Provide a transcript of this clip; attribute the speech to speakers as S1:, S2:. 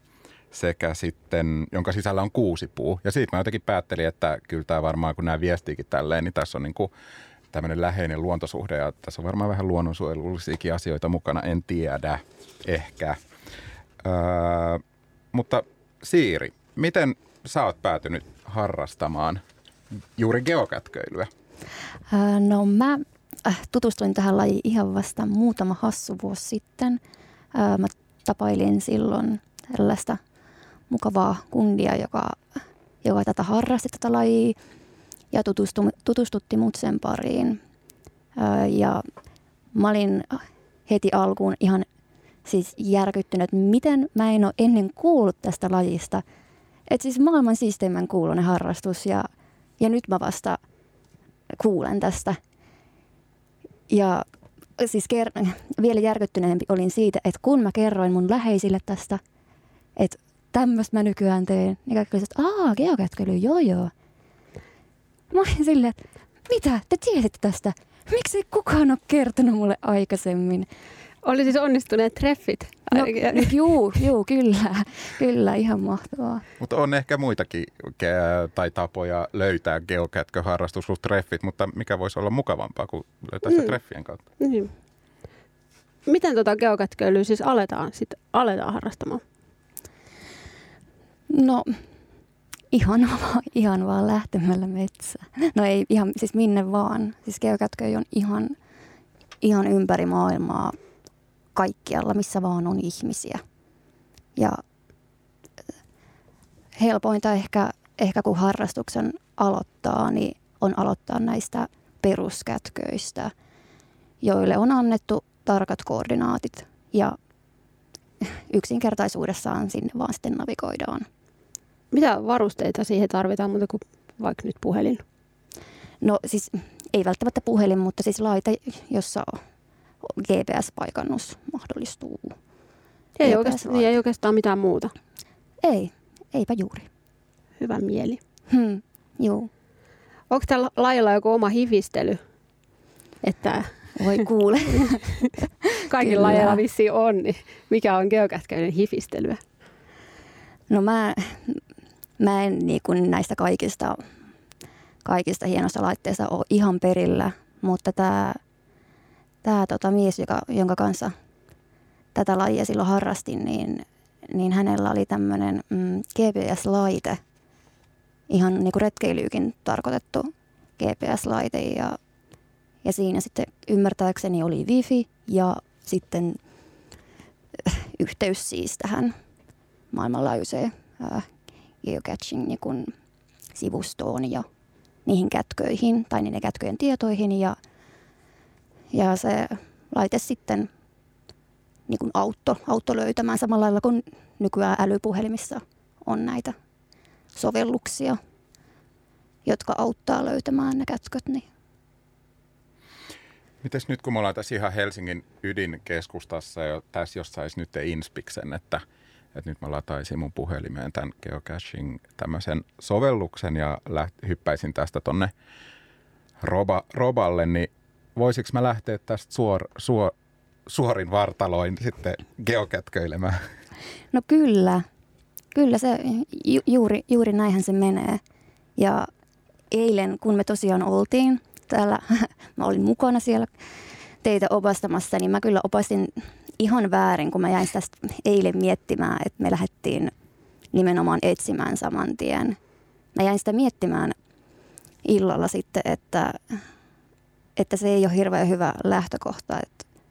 S1: sekä sitten, jonka sisällä on kuusi puu. Ja siitä mä jotenkin päättelin, että kyllä tämä varmaan, kun nämä viestiikin tälleen, niin tässä on niin kuin tämmöinen läheinen luontosuhde ja tässä on varmaan vähän luonnonsuojelullisiakin asioita mukana, en tiedä, ehkä. Öö, mutta Siiri, miten sä oot päätynyt harrastamaan juuri geokätköilyä?
S2: No mä äh, tutustuin tähän lajiin ihan vasta muutama hassu vuosi sitten. Mä tapailin silloin tällaista mukavaa kundia, joka, joka tätä harrasti tätä lajia ja tutustu, tutustutti mut sen pariin. Ja mä olin heti alkuun ihan siis järkyttynyt, miten mä en ole ennen kuullut tästä lajista – et siis maailman siisteimmän kuulunen harrastus ja, ja nyt mä vasta kuulen tästä. Ja siis ker- vielä järkyttyneempi olin siitä, että kun mä kerroin mun läheisille tästä, että tämmöistä mä nykyään teen, niin kaikki olivat, että aah, joo joo. Mä olin silleen, että mitä, te tiesitte tästä? Miksi ei kukaan ole kertonut mulle aikaisemmin?
S3: Oli siis onnistuneet treffit.
S2: No, juu, juu, kyllä, kyllä, ihan mahtavaa.
S1: Mutta on ehkä muitakin ke- tai tapoja löytää geokätköharrastus kuin treffit, mutta mikä voisi olla mukavampaa kuin löytää mm. se treffien kautta?
S3: Mm. Miten tuota geokätköilyä siis aletaan, sit aletaan harrastamaan?
S2: No, ihan vaan, ihan vaan lähtemällä metsään. No ei ihan, siis minne vaan. Siis geokätköi on ihan, ihan ympäri maailmaa kaikkialla, missä vaan on ihmisiä. Ja äh, helpointa ehkä, ehkä kun harrastuksen aloittaa, niin on aloittaa näistä peruskätköistä, joille on annettu tarkat koordinaatit ja yksinkertaisuudessaan sinne vaan sitten navigoidaan.
S3: Mitä varusteita siihen tarvitaan muuta kuin vaikka nyt puhelin?
S2: No siis ei välttämättä puhelin, mutta siis laite, jossa GPS-paikannus mahdollistuu.
S3: Ei oikeastaan, niin ei oikeastaan mitään muuta.
S2: Ei, eipä juuri.
S3: Hyvä mieli.
S2: Hmm, juu.
S3: Onko tällä lajilla joku oma hifistely? Että
S2: voi kuule.
S3: Kaikilla lajeilla vissiin on, niin mikä on geokätköiden hifistelyä?
S2: No mä, mä en niin kuin näistä kaikista, kaikista hienoista laitteista ole ihan perillä, mutta tämä tää tota mies, joka, jonka kanssa tätä lajia silloin harrastin, niin, niin hänellä oli tämmöinen mm, GPS-laite, ihan niin kuin retkeilyykin tarkoitettu GPS-laite ja ja siinä sitten ymmärtääkseni oli wifi ja sitten äh, yhteys siis tähän maailmanlaajuiseen äh, geocaching niin sivustoon ja niihin kätköihin tai niiden kätköjen tietoihin ja, ja se laite sitten niin kuin auto, auto löytämään samalla lailla kuin nykyään älypuhelimissa on näitä sovelluksia, jotka auttaa löytämään ne kätköt, niin.
S1: Mites nyt kun me ollaan tässä ihan Helsingin ydinkeskustassa ja tässä jos saisi nyt Inspiksen, että, että nyt mä lataisin mun puhelimeen tämän geocaching tämmöisen sovelluksen ja läht, hyppäisin tästä tonne roba, roballe, niin voisiko mä lähteä tästä suor, suor, suorin vartaloin sitten geokätköilemään?
S2: No kyllä, kyllä se ju, juuri, juuri näinhän se menee. Ja eilen, kun me tosiaan oltiin täällä, mä olin mukana siellä teitä opastamassa, niin mä kyllä opastin ihan väärin, kun mä jäin tästä eilen miettimään, että me lähdettiin nimenomaan etsimään saman tien. Mä jäin sitä miettimään illalla sitten, että, että se ei ole hirveän hyvä lähtökohta, että